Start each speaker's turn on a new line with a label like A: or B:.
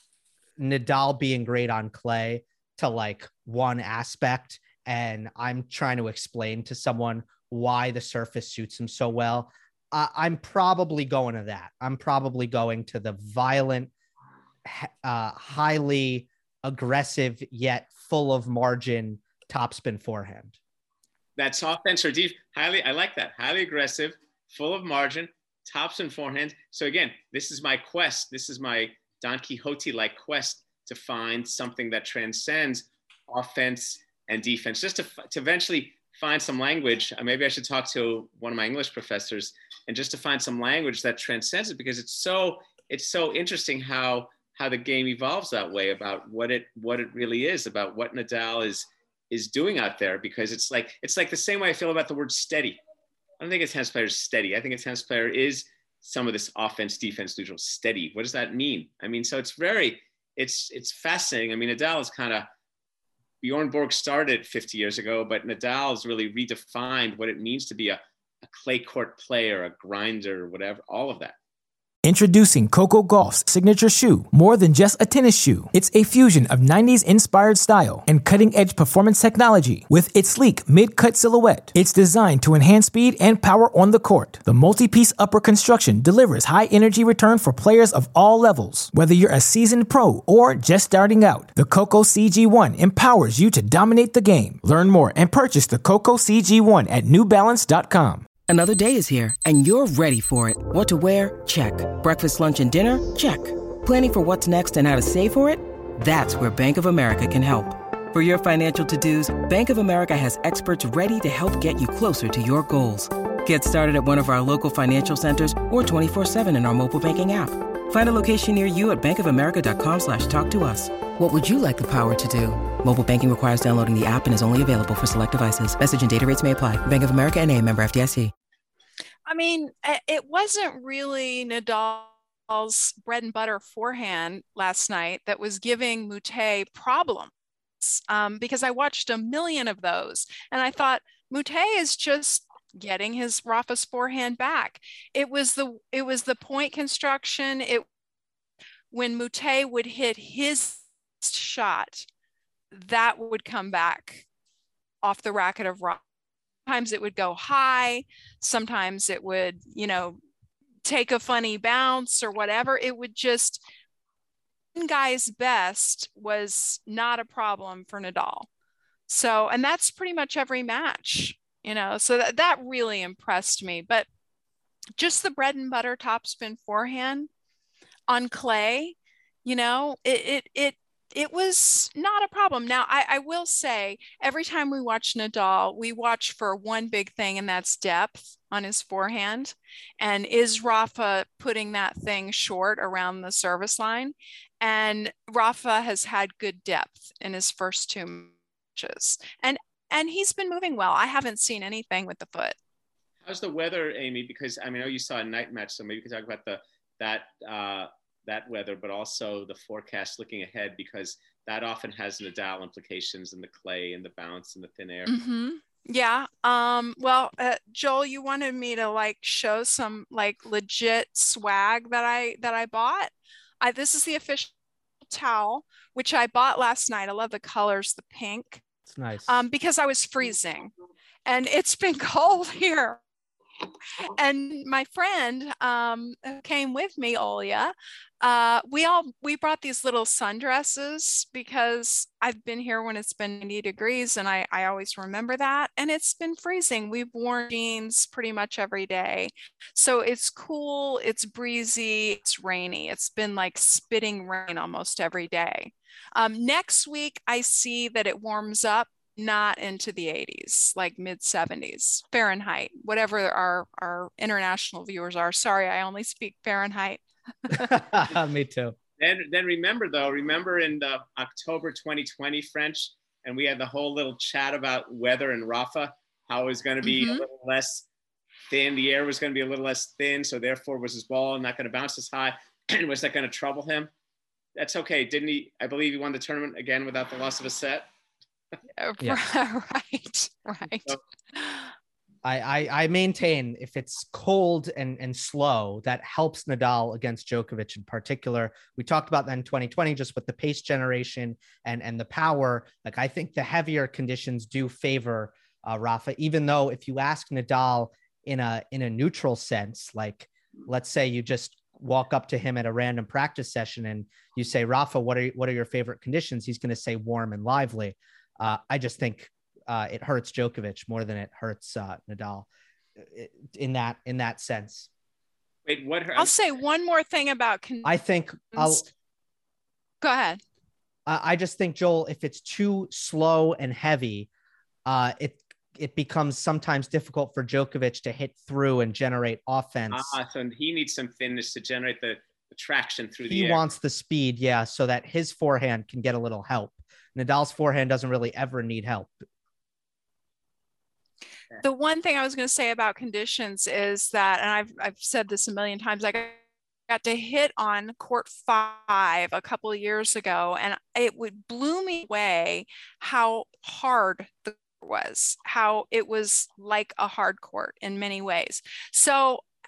A: Nadal being great on clay to like one aspect and I'm trying to explain to someone why the surface suits him so well, I'm probably going to that. I'm probably going to the violent, uh, highly aggressive yet full of margin topspin forehand.
B: That's offense or deep. Highly, I like that. Highly aggressive, full of margin, topspin forehand. So again, this is my quest. This is my Don Quixote-like quest to find something that transcends offense and defense, just to, to eventually find some language. Uh, maybe I should talk to one of my English professors and just to find some language that transcends it because it's so it's so interesting how how the game evolves that way about what it what it really is about what Nadal is is doing out there because it's like it's like the same way I feel about the word steady. I don't think a tennis player is steady. I think a tennis player is some of this offense, defense, neutral, steady. What does that mean? I mean, so it's very, it's it's fascinating. I mean, Nadal is kind of Bjorn Borg started 50 years ago, but Nadal's really redefined what it means to be a, a clay court player, a grinder, whatever, all of that.
C: Introducing Coco Gauff's signature shoe, more than just a tennis shoe. It's a fusion of 90s inspired style and cutting edge performance technology with its sleek mid cut silhouette. It's designed to enhance speed and power on the court. The multi piece upper construction delivers high energy return for players of all levels. Whether you're a seasoned pro or just starting out, the Coco CG1 empowers you to dominate the game. Learn more and purchase the Coco CG1 at newbalance.com.
D: Another day is here, and you're ready for it. What to wear? Check. Breakfast, lunch, and dinner? Check. Planning for what's next and how to save for it? That's where Bank of America can help. For your financial to-dos, Bank of America has experts ready to help get you closer to your goals. Get started at one of our local financial centers or 24-7 in our mobile banking app. Find a location near you at bankofamerica.com slash talk to us. What would you like the power to do? Mobile banking requires downloading the app and is only available for select devices. Message and data rates may apply. Bank of America and a member FDIC.
E: I mean, it wasn't really Nadal's bread and butter forehand last night that was giving Moutet problems um, because I watched a million of those and I thought Moutet is just getting his Rafa's forehand back. It was the it was the point construction. It when Moutet would hit his shot, that would come back off the racket of Rafa sometimes it would go high sometimes it would you know take a funny bounce or whatever it would just guy's best was not a problem for Nadal. So, and that's pretty much every match, you know, so that, that really impressed me. But just the bread and butter topspin forehand on clay, you know, it, it, it, it was not a problem. Now, I, I will say, every time we watch Nadal, we watch for one big thing, and that's depth on his forehand. And is Rafa putting that thing short around the service line? And Rafa has had good depth in his first two matches. And and he's been moving well. I haven't seen anything with the foot.
B: How's the weather, Amy? Because I mean, I know you saw a night match, so maybe you could talk about the that uh, that weather, but also the forecast looking ahead, because that often has Nadal implications in the clay and the bounce and the thin air.
E: Mm-hmm. Yeah. Um, well, uh, Joel, you wanted me to like show some like legit swag that I that I bought. I, this is the official towel, which I bought last night. I love the colors, the pink.
A: It's nice.
E: Um, because I was freezing and it's been cold here. And my friend um, who came with me, Olya, uh, we all we brought these little sundresses because I've been here when it's been 90 degrees and I, I always remember that. And it's been freezing. We've worn jeans pretty much every day. So it's cool, it's breezy, it's rainy. It's been like spitting rain almost every day. Um, next week, I see that it warms up not into the 80s, like mid 70s, Fahrenheit, whatever our, our international viewers are. Sorry, I only speak Fahrenheit.
A: Me too.
B: Then, then remember though, remember in the October 2020 French, and we had the whole little chat about weather and Rafa, how it was going to be mm-hmm. a little less thin. The air was going to be a little less thin, so therefore was his ball not going to bounce as high. and was that going to trouble him? That's okay. Didn't he? I believe he won the tournament again without the loss of a set.
E: yeah. right, right. So,
A: I, I, I maintain if it's cold and and slow, that helps Nadal against Djokovic in particular. We talked about that in 2020, just with the pace generation and and the power. Like I think the heavier conditions do favor uh, Rafa, even though if you ask Nadal in a in a neutral sense, like let's say you just walk up to him at a random practice session and you say, Rafa, what are what are your favorite conditions? He's going to say warm and lively. Uh, I just think uh, it hurts Djokovic more than it hurts uh, Nadal in that in that sense.
B: Wait, what?
E: I'll say one more thing about.
A: I think I'll.
E: Go ahead.
A: I just think Joel, if it's too slow and heavy, uh, it it becomes sometimes difficult for Djokovic to hit through and generate offense.
B: Ah, so he needs some thinness to generate the, the traction through
A: he
B: the.
A: He wants the speed, yeah, so that his forehand can get a little help. Nadal's forehand doesn't really ever need help.
E: The one thing I was going to say about conditions is that, and I've, I've said this a million times, I got to hit on court five a couple of years ago, and it would blew me away how hard the was, how it was like a hard court in many ways. So